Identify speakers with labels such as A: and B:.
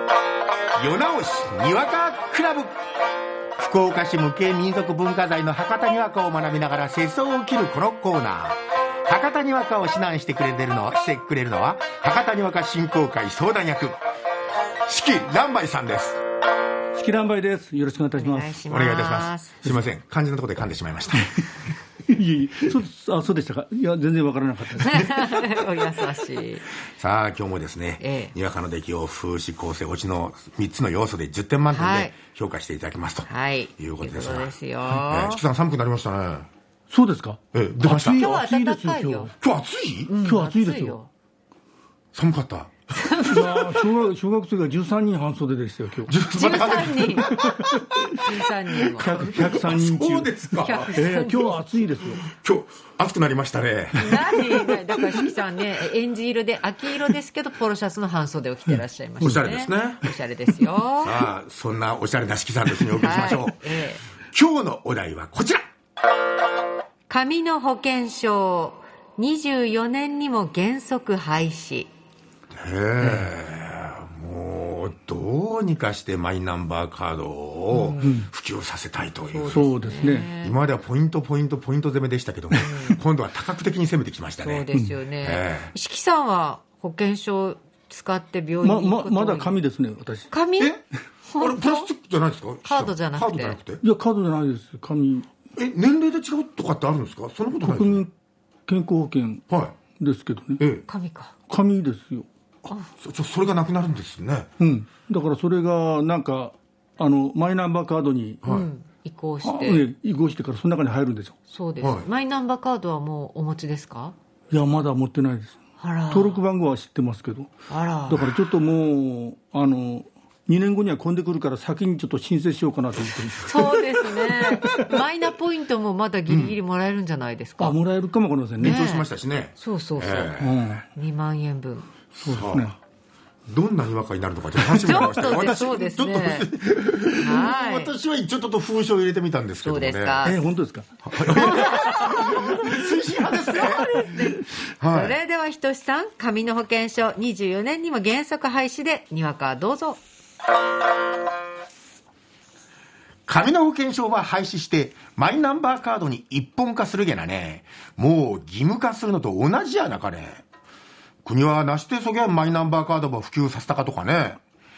A: 夜直しにわかクラブ福岡市無形民俗文化財の博多にわかを学びながら世相を切るこのコーナー博多にわかを指南してくれてるのしてくれるのは博多にわか振興会相談役四季乱梅さんです
B: 好き乱梅です。よろしくお願いいたし
C: お
B: ま
C: 願いします。
A: お願い
B: す。
A: いたしますすいません肝心なところで噛んでしまいました
B: いえいえそうあそうでしたか。いや、全然わからなかったで す。
C: おりますし。
A: さあ今日もですね、
C: ええ
A: にわかの出来を風刺構成落ちの3つの要素で10点満点
C: は
A: で
C: い
A: 評価していただきますと、
C: はい。
A: いうことですが
C: というですよ。
A: えー四季さん寒くなりましたね
B: そうですか。
A: ええ出ました
B: 暑い
C: 今日は暖
B: 暑いで
C: か
B: す
C: い
B: よ
C: よ。
A: 今日暑い、
B: 今日今日暑いですよ。。
A: 寒かった
B: いやー小学小学生が13人半袖でしたよ、今日。
C: 十三人。十三人も。
B: 100 103人中。
A: そうですか。
B: えー今日は暑いですよ。
A: 今日暑くなりました ね。
C: 何だから四季さんね、ええんじ色で秋色ですけど、ポロシャツの半袖を着てらっしゃいましたね。
A: おしゃれですね
C: おしゃれですよ。は
A: ああ、そんなおしゃれな式さんと一緒にお送りしましょう。
C: い。ええ
A: 今日のお題はこちら。
C: 紙の保険証24年にも原則廃止
A: もうどうにかしてマイナンバーカードを普及させたいという。
B: そうですね。
A: 今まではポイントポイントポイント攻めでしたけども、今度は多角的に攻めてきましたね。
C: そうですよね
A: ええ
C: 四季、さんは保険証使って病
B: ま、
C: 院に行
B: ま、
C: くこと
B: まだ
C: 多い
B: 紙ですね、私。い
C: 紙
A: えあれ
C: 本
A: プラス
C: 当
A: チックじゃないですか
C: カードじゃなくて
A: カードじゃなくて
B: や、カードじゃないです。紙。
A: え、年齢で違うとかってあるんですかそんなことないで
B: 国
A: す
B: 民健康保険
A: かはい。
B: ですけどね。
A: ええ
C: 紙か
B: 紙ですよ。
A: そそそれがなくなるんですね。
B: うん。だからそれが、なんか、あの、マイナンバーカードに、
C: うん移行
B: あ
C: して、
B: ええ移行してからその中に入るんですよ。
C: そうです、
A: はい
C: マイナンバーカードはもうお持ちですか
B: いや、まだ持ってないです。
C: あら
B: 登録番号は知ってますけど。
C: あら
B: だからちょっともう、あの、2年後には混んでくるから先にちょっと申請しようかなと思ってます
C: そうですね マイナポイントもまだギリギリもらえるんじゃないですか、
B: あ、もらえるかもわかりませんね。
A: 延長しましたしね。
C: そうそうそう、
A: ええ
B: うん。
C: 2万円分
B: そうですね。
A: どんな違和感になるのかちょっと楽しみになりました
C: ちょっとね
A: 私
C: そうですね
A: ちょっと
C: はい
A: 私は一応ちょっと封書を入れてみたんですけど
C: そう
A: もね
C: ですか、
B: え、本当ですか
A: 推進派ですねは
C: そ
A: い
C: れではひとしさん紙の保険証24年にも原則廃止でにわかはどうぞ
A: 紙の保険証は廃止してマイナンバーカードに一本化するげなねもう義務化するのと同じやなかね国はなしてそげんマイナンバーカードも普及させたかとかね